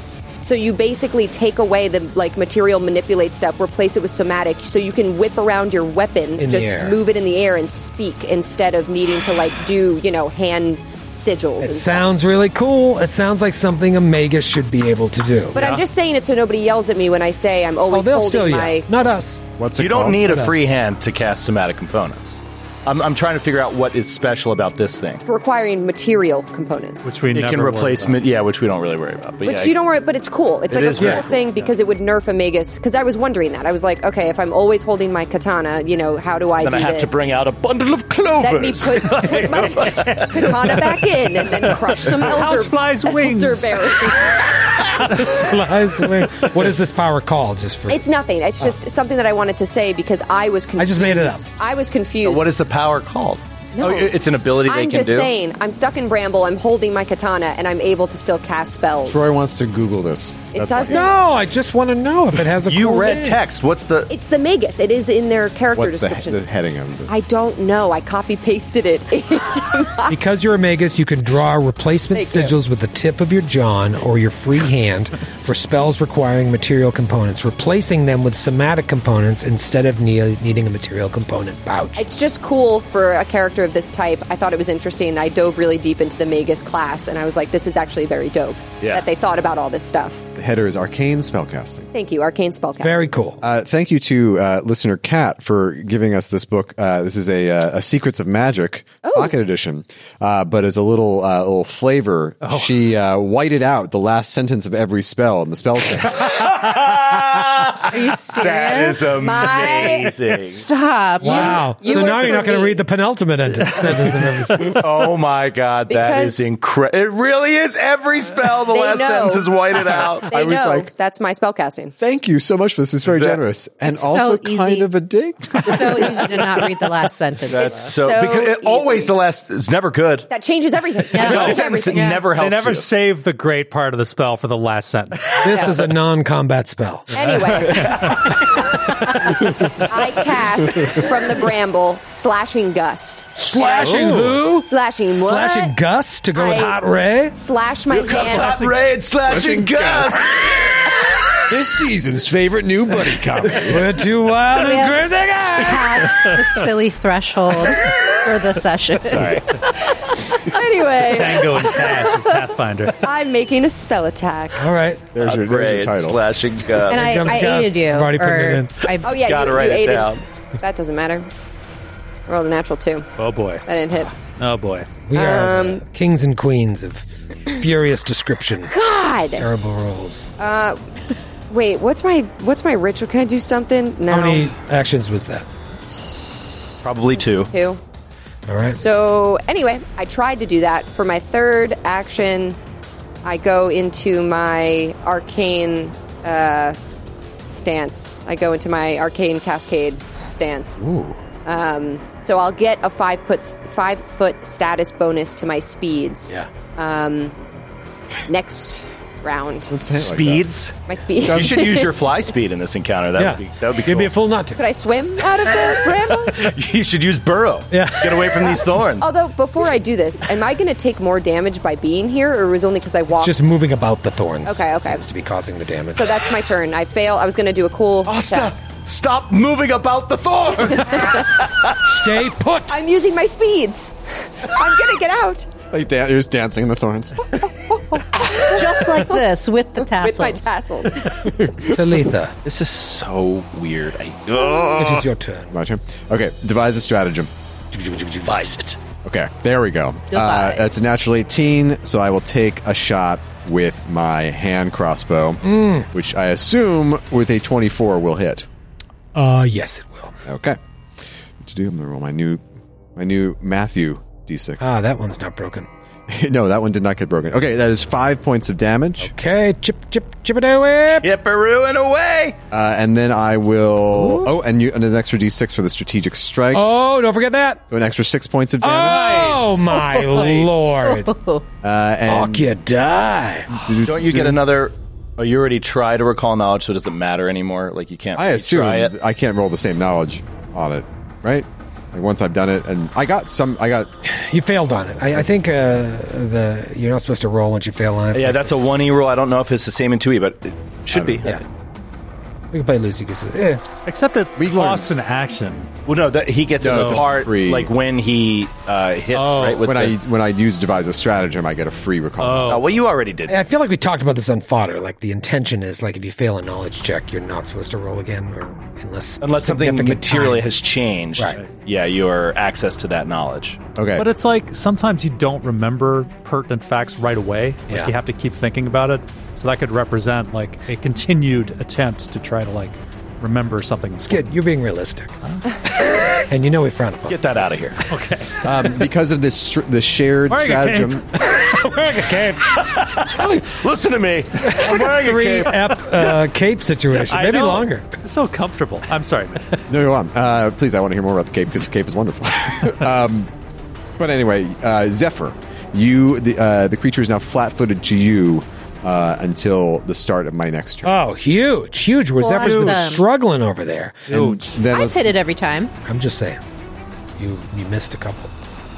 So you basically take away the like material manipulate stuff, replace it with somatic, so you can whip around your weapon, In the just air. move it in the air and speak instead of needing to like do you know hand sigils. It and sounds really cool. It sounds like something a Mega should be able to do. But I'm just saying it so nobody yells at me when I say I'm always they'll holding still yell. my. Not us. What's you don't need a free hand to cast somatic components. I'm, I'm trying to figure out what is special about this thing. Requiring material components, Which we it can never worry replace, ma- yeah, which we don't really worry about. But which yeah, you don't worry, but it's cool. It's It like a is cool very cool, thing because it would nerf a magus. Because I was wondering that. I was like, okay, if I'm always holding my katana, you know, how do I then do I have this? to bring out a bundle of clovers. Let me put, put my katana back in and then crush some elder Housefly's wings. elderberry. this flies away. What is this power called? Just for It's nothing. It's just something that I wanted to say because I was confused. I just made it up. I was confused. the power called? No. Oh, it's an ability they I'm can just do. saying, I'm stuck in Bramble, I'm holding my katana, and I'm able to still cast spells. Troy wants to Google this. It doesn't- No, I just want to know if it has a. You cool read name. text. What's the? It's the Magus. It is in their character What's the, description. the heading of the I don't know. I copy pasted it. Because you're a magus, you can draw replacement Thank you. sigils with the tip of your jawn or your free hand for spells requiring material components, replacing them with somatic components instead of ne- needing a material component pouch. it's just cool for a character of this type. I thought it was interesting. I dove really deep into the Magus class, and I was like, this is actually very dope Yeah. that they thought about all this stuff. the header is arcane spellcasting. Thank you, Arcane Spellcast. Very cool. Uh, thank you to uh, listener Kat for giving us this book. Uh, this is a, uh, a Secrets of Magic Oh. pocket edition, uh, but as a little uh, little flavor, she uh, whited out the last sentence of every spell in the spell check. Are you serious? That is amazing. Stop. wow. you so were now you're for not going to me. read the penultimate sentence. sentence of every spell. oh my god, that Because- is incredible. It really is every spell. The They last know. sentence is whited out. They I was know like- that's my spellcasting. thank you so much for this. It's very generous and It's so also easy. kind of a dig. so easy to not read the last sentence. That's so, so because it, always easy. the last. It's never good. That changes everything. That No, changes sentence everything. never They helps. never you. save the great part of the spell for the last sentence. This is a non combat spell. Anyway, I cast from the bramble slashing gust, Slashing who? slashing what? Slashing Gus to go with I- Hot Ray? Slash my hand. Slap raid, slashing gun. this season's favorite new buddy comic. We're too wild and Yeah. crazy guys. past the silly threshold for the session. Anyway, Tango and Cash of Pathfinder. I'm making a spell attack. All right. There's your, there's your title. slashing gun. And I, comes I Gus. aided you. I've already put or it in. I, Oh yeah, Gotta you, write you it aided. down. That doesn't matter. I rolled a natural two. Oh boy. That didn't hit. Oh boy. We are um, the kings and queens of furious description, God. Uh, terrible rules. Wait, what's my what's my ritual? Can I do something? No. How many actions was that? Probably two. Two. All right. So anyway, I tried to do that for my third action. I go into my arcane uh, stance. I go into my arcane cascade stance. Ooh. Um, so I'll get a five foot five foot status bonus to my speeds Yeah. um, next round. Say it like Speeds. My speed. You should use your fly speed in this encounter. That yeah. would be that would be Give me a cool. full not to. Could I swim out of the bramble? you should use burrow. Yeah. Get away from these thorns. Although before I do this, am I going to take more damage by being here, or was it only because I walked? Just moving about the thorns. Okay, okay. Seems to be causing the damage. So that's my turn. I fail. I was going to do a cool. Oh, Asta, attack. stop moving about the thorns. Stay put. I'm using my speeds. I'm going to get out. that. Like da- there's dancing in the thorns. just like this with the With tassels. my tassels. Talitha, this is so weird. I oh. it is your turn. My turn. Okay, devise a stratagem. devise it. Okay, there we go. Uh, Devise. that's a natural 18, so I will take a shot with my hand crossbow, Mm. which I assume with a 24 will hit. Uh, yes, it will. Okay. What to do? I'm gonna roll my new, my new Matthew d6. Ah, that one's not broken. no, that one did not get broken. Okay, that is five points of damage, Okay, chip, chip, chip it away. Yipperoo and away. uh, and then I will. Oh, and you and an extra d6 for the strategic strike. Oh, don't forget that. So an extra six points of damage. Oh my lord! Uh, and Fuck you, die. Don't you get another? Oh, you already try to recall knowledge, so it doesn't matter anymore. Like you Oh. can't. I assume retry it. I can't roll the same knowledge on it, right? Like once I've done it, and I got some. I got You failed on it. I, I think uh, the you're not supposed to roll once you fail on it. It's Yeah, like that's a this- one e roll. I don't know if it's the same in two e, but it should be. Yeah. We can play loosey goosey with it. Yeah. Except it We lost an action. Well, no, that, he gets No, a it's a part free. like when he uh, hits Oh. right with when the, I when I use devise a stratagem, I get a free recall. Oh, well, you already did. I feel like we talked about this on fodder. Like the intention is like if you fail a knowledge check, you're not supposed to roll again, or unless Unless something significant materially time- has changed, Right. yeah, your access to that knowledge. Okay, But it's like sometimes you don't remember pertinent facts right away. Like Yeah. you have to keep thinking about it. So that could represent like a continued attempt to try to like remember something. Skid, you're being realistic, and you know we frown upon. uh, Get that out of here. Oh. um, because of this str- the shared Wearing a cape. stratagem, Wearing a cape. Listen to me. I'm wearing a Three cape. ep uh, cape situation, I maybe know. longer. So comfortable. I'm sorry. man. no, go on. Uh, please, I want to hear more about the cape because the cape is wonderful. um, But anyway, uh, Zephyr, you the uh, the creature is now flat footed to you uh, until the start of my next turn. Oh, huge, huge! Where Zephyr's been Awesome. struggling over there. Huge. I've hit it every time. I'm just saying, you you missed a couple.